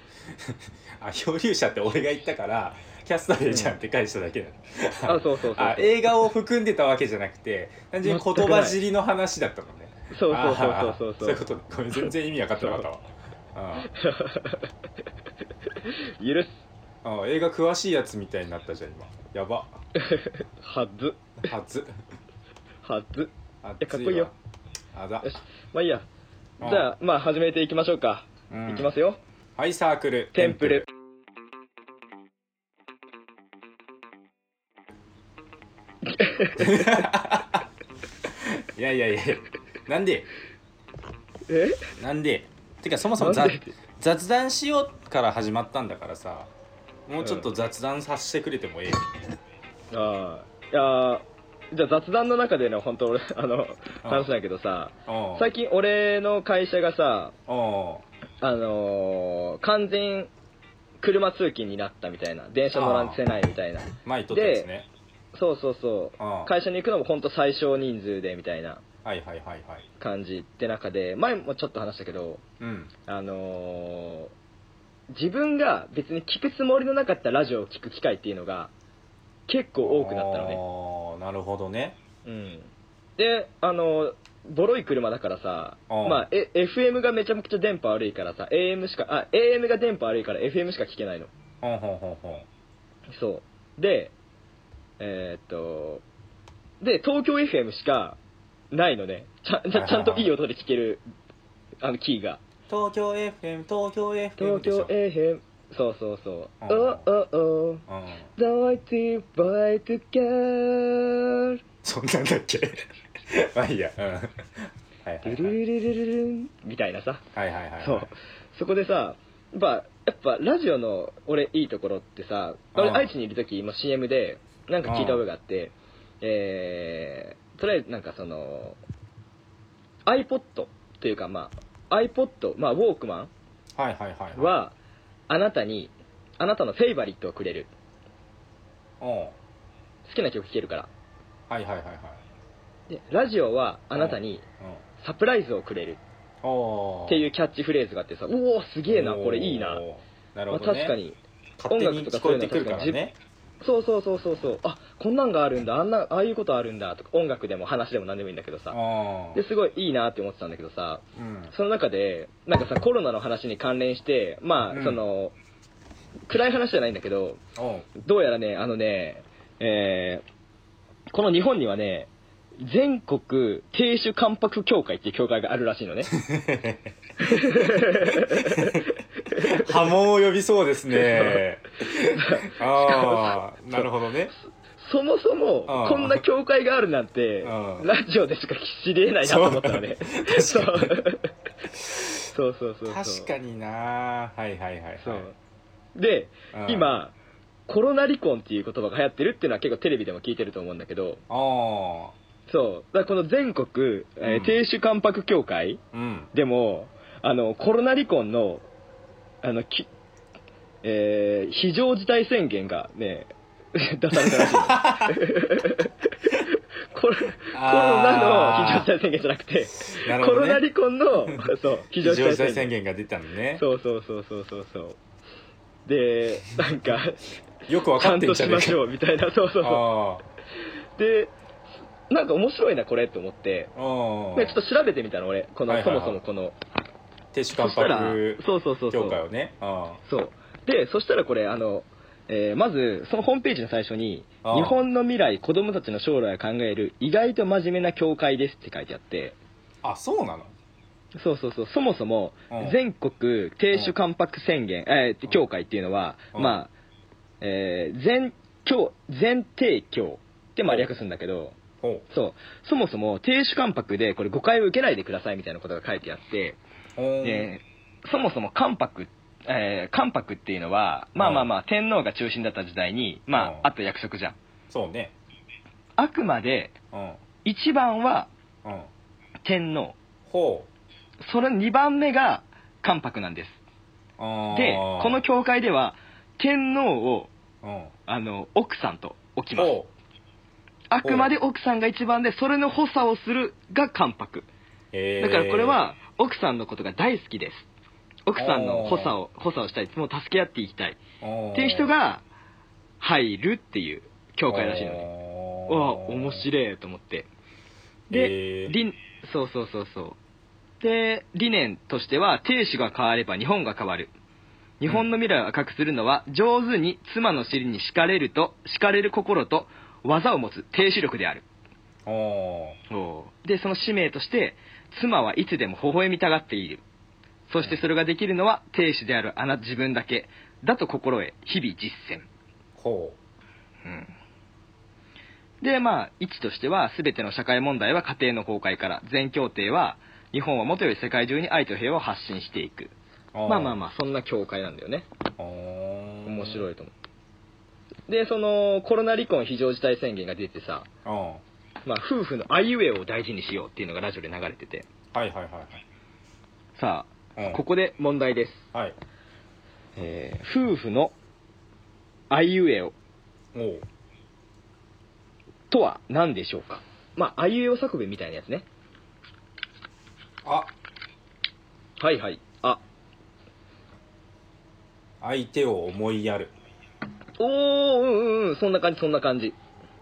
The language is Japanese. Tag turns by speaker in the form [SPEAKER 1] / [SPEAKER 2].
[SPEAKER 1] あ漂流者って俺が言ったからキャスターウェイじゃんって返しただけなの、
[SPEAKER 2] あ、そうそうそう。
[SPEAKER 1] あ映画を含んでたわけじゃなくて単純に言葉尻の話だったのね
[SPEAKER 2] そうそうそうそう
[SPEAKER 1] あー
[SPEAKER 2] そ
[SPEAKER 1] そうういうことねごめん全然意味分かってなかったわあ
[SPEAKER 2] 許す。
[SPEAKER 1] ーあー映画詳しいやつみたいになったじゃん今やば
[SPEAKER 2] はず。
[SPEAKER 1] 初
[SPEAKER 2] はず。
[SPEAKER 1] あ
[SPEAKER 2] やかっこいいよ
[SPEAKER 1] あだ
[SPEAKER 2] よし。まあいいや。じ
[SPEAKER 1] うん
[SPEAKER 2] ゃあ、まあ始めていきましょうか。
[SPEAKER 1] うん
[SPEAKER 2] いきますよ。
[SPEAKER 1] はいサークル
[SPEAKER 2] テンプル。
[SPEAKER 1] いやいやいやなんで
[SPEAKER 2] え
[SPEAKER 1] なんでてかそもそも
[SPEAKER 2] な
[SPEAKER 1] 雑
[SPEAKER 2] んで
[SPEAKER 1] 雑談しようから始まったんだからさもうちょっと雑談させてくれてもええよ、
[SPEAKER 2] ああ。いやーじゃあ雑談の中でね、本当俺、 あの、
[SPEAKER 1] うん
[SPEAKER 2] 話だけどさ、
[SPEAKER 1] うん、
[SPEAKER 2] 最近俺の会社がさ、
[SPEAKER 1] うん
[SPEAKER 2] あのー完全車通勤になったみたいな、電車乗らせないみたいな。
[SPEAKER 1] 前撮ったやつね
[SPEAKER 2] そうそうそう。
[SPEAKER 1] うんはい
[SPEAKER 2] 会社に行くのも本当最小人数でみたいな
[SPEAKER 1] はいはいはい
[SPEAKER 2] 感じって中で前もちょっと話したけど
[SPEAKER 1] うん
[SPEAKER 2] あのー自分が別に聞くつもりのなかったラジオを聞く機会っていうのが結構多くなったのね、
[SPEAKER 1] ねなるほどね
[SPEAKER 2] うん、であのーボロい車だからさ、
[SPEAKER 1] あー
[SPEAKER 2] まあ、え FM がめちゃくちゃ電波悪いからさ AM しかあ AM が電波悪いから FM しか聞けないの
[SPEAKER 1] ほんほんほんほん
[SPEAKER 2] そうでえーっとで東京 FM しかないのねちゃんちゃんちゃんといい音で聞けるあのキーが
[SPEAKER 1] 東京 FM 東京 FM
[SPEAKER 2] 東
[SPEAKER 1] でし
[SPEAKER 2] 京
[SPEAKER 1] ょ
[SPEAKER 2] FM そうそうそう「
[SPEAKER 1] あー
[SPEAKER 2] おおお
[SPEAKER 1] うん
[SPEAKER 2] どいてバイトキャー
[SPEAKER 1] そんなんだっけ まあいいやうんはいはい
[SPEAKER 2] ルルルルルルン」みたいなさ
[SPEAKER 1] はいはいはいはい
[SPEAKER 2] そうそこでさやっぱやっぱラジオの俺いいところってさ俺
[SPEAKER 1] うん
[SPEAKER 2] 愛知にいる時今 CM でなんか聞いた覚えがあってえー、とりあえずなんかその iPod というかまあ iPod まあウォークマ
[SPEAKER 1] はいはいはい
[SPEAKER 2] ンはあなたにあなたのフェイバリットをくれる
[SPEAKER 1] うんはい
[SPEAKER 2] 好きな曲聴けるから
[SPEAKER 1] はいはいはい
[SPEAKER 2] でラジオはあなたにサプライズをくれる
[SPEAKER 1] うんおー
[SPEAKER 2] っていうキャッチフレーズがあってさおおすげえなこれいいな、
[SPEAKER 1] おーなる
[SPEAKER 2] まあ、
[SPEAKER 1] ほど、
[SPEAKER 2] 確
[SPEAKER 1] ね
[SPEAKER 2] かに
[SPEAKER 1] 勝手に聞こえてくるからね
[SPEAKER 2] そうそうそうそうそうあこんなんがあるんだあんなああいうことあるんだとか音楽でも話でも何でもいいんだけどさ
[SPEAKER 1] あ
[SPEAKER 2] ですごいいいなって思ってたんだけどさ
[SPEAKER 1] うん
[SPEAKER 2] その中でなんかさコロナの話に関連してま
[SPEAKER 1] う
[SPEAKER 2] あ
[SPEAKER 1] ん
[SPEAKER 2] その、暗い話じゃないんだけど
[SPEAKER 1] うん
[SPEAKER 2] どうやらねあのねえーこの日本にはね全国亭主関白協会っていう協会があるらしい のね
[SPEAKER 1] 波紋を呼びそうです ねああなるほどね
[SPEAKER 2] そもそも
[SPEAKER 1] うん
[SPEAKER 2] こんな協会があるなんて
[SPEAKER 1] うん
[SPEAKER 2] ラジオでしか知りえないなと思ったのね
[SPEAKER 1] そう
[SPEAKER 2] そうそうそうそうそう
[SPEAKER 1] 確かになはいはいはいはい
[SPEAKER 2] そうで、
[SPEAKER 1] うん
[SPEAKER 2] 今コロナ離婚っていう言葉が流行ってるっていうのは結構テレビでも聞いてると思うんだけど
[SPEAKER 1] あ
[SPEAKER 2] そうだからこの全国、え
[SPEAKER 1] う
[SPEAKER 2] ー
[SPEAKER 1] ん
[SPEAKER 2] 亭主関白協会
[SPEAKER 1] あうん
[SPEAKER 2] でもあのコロナ離婚のあのき、えー非常事態宣言がね 出されたらしい のコロコロナの非常事態宣言じゃなくて
[SPEAKER 1] なる
[SPEAKER 2] コ
[SPEAKER 1] ほど
[SPEAKER 2] ロ
[SPEAKER 1] ね
[SPEAKER 2] ナ離婚のそう非
[SPEAKER 1] 非
[SPEAKER 2] 常
[SPEAKER 1] 常
[SPEAKER 2] 事
[SPEAKER 1] 事
[SPEAKER 2] 態
[SPEAKER 1] 態
[SPEAKER 2] 宣
[SPEAKER 1] 宣
[SPEAKER 2] 言
[SPEAKER 1] 言が出たのね
[SPEAKER 2] そうそうそうそうそうそうでなんか
[SPEAKER 1] よ くわ
[SPEAKER 2] ちゃ
[SPEAKER 1] かっ
[SPEAKER 2] ん
[SPEAKER 1] てん
[SPEAKER 2] と
[SPEAKER 1] じゃ
[SPEAKER 2] し
[SPEAKER 1] ね
[SPEAKER 2] ま
[SPEAKER 1] え
[SPEAKER 2] し
[SPEAKER 1] か
[SPEAKER 2] ょうみたいなそうそうそ
[SPEAKER 1] あ
[SPEAKER 2] うでなんか面白いなこれと思って
[SPEAKER 1] ああ
[SPEAKER 2] でちょっと調べてみたの俺この、
[SPEAKER 1] はいはいはい
[SPEAKER 2] そもそもこの
[SPEAKER 1] 亭主
[SPEAKER 2] そ
[SPEAKER 1] 関
[SPEAKER 2] したら
[SPEAKER 1] 白
[SPEAKER 2] そうそうそうそ
[SPEAKER 1] 協会
[SPEAKER 2] う
[SPEAKER 1] をねあ
[SPEAKER 2] そうでそしたらこれあの、えーまずそのホームページの最初に「
[SPEAKER 1] ああ
[SPEAKER 2] 日本の未来子供たちの将来を考える意外と真面目な協会です」って書いてあって
[SPEAKER 1] ああそうなの
[SPEAKER 2] そうそうそうそもそも
[SPEAKER 1] うん
[SPEAKER 2] 全国亭主関白宣言、えー協会っていうのは、
[SPEAKER 1] うん
[SPEAKER 2] まあ、えー全教全帝教ってまあ
[SPEAKER 1] うん
[SPEAKER 2] 略すんだけど、
[SPEAKER 1] ほう
[SPEAKER 2] そうそもそも亭主関白でこれ誤解を受けないでくださいみたいなことが書いてあって、
[SPEAKER 1] ほう
[SPEAKER 2] えーそもそも関白えー関白っていうのは、まあまあまあ、天皇が中心だった時代に、
[SPEAKER 1] う
[SPEAKER 2] ま
[SPEAKER 1] ん
[SPEAKER 2] あ、あった役職じゃん。
[SPEAKER 1] そうね
[SPEAKER 2] あくまで、
[SPEAKER 1] うん
[SPEAKER 2] 一番は
[SPEAKER 1] うん
[SPEAKER 2] 天皇。
[SPEAKER 1] ほう
[SPEAKER 2] それ二番目が関白なんです。
[SPEAKER 1] ああ
[SPEAKER 2] でこの教会では天皇を
[SPEAKER 1] うん
[SPEAKER 2] あの奥さんと置きます
[SPEAKER 1] ほう
[SPEAKER 2] あくまで奥さんが一番でそれの補佐をするが関白
[SPEAKER 1] へえ
[SPEAKER 2] だからこれは奥さんのことが大好きです奥さんの補佐を補佐をしたいいつも助け合っていきたい
[SPEAKER 1] っ
[SPEAKER 2] っていう人が入るっていう教会らしいのね
[SPEAKER 1] ね
[SPEAKER 2] わあ面白いと思ってで、
[SPEAKER 1] えー
[SPEAKER 2] りんそうそうそうそうで理念としては亭主が変われば日本が変わる日本の未来を赤くするのは上手に妻の尻に敷かれると敷かれる心と技を持つ亭主力である
[SPEAKER 1] お
[SPEAKER 2] でその使命として妻はいつでも微笑みたがっているそしてそれができるのは亭主であるあな自分だけだと心得日々実践
[SPEAKER 1] ーほ
[SPEAKER 2] うんでまあ位置としては全ての社会問題は家庭の崩壊から全協定は日本はもとより世界中に愛と平和を発信していく
[SPEAKER 1] う
[SPEAKER 2] まあまあ
[SPEAKER 1] あ
[SPEAKER 2] まあそんな教会なんだよね面
[SPEAKER 1] 面
[SPEAKER 2] 白
[SPEAKER 1] い
[SPEAKER 2] いと思うでそのコロナ離婚非常事態宣言が出てさ、
[SPEAKER 1] うんは
[SPEAKER 2] まあ、夫婦のあいうえおを大事にしようっていうのがラジオで流れてて
[SPEAKER 1] いはいはいはい
[SPEAKER 2] さあ、
[SPEAKER 1] うん
[SPEAKER 2] ここで問題です、
[SPEAKER 1] はい
[SPEAKER 2] えー夫婦のあいうえお
[SPEAKER 1] おう
[SPEAKER 2] とは何でしょうかまああいうえお作文みたいなやつね
[SPEAKER 1] あ
[SPEAKER 2] はいはいあ
[SPEAKER 1] 相手を思いやる
[SPEAKER 2] おーうんうんうんそんな感じそんな感じ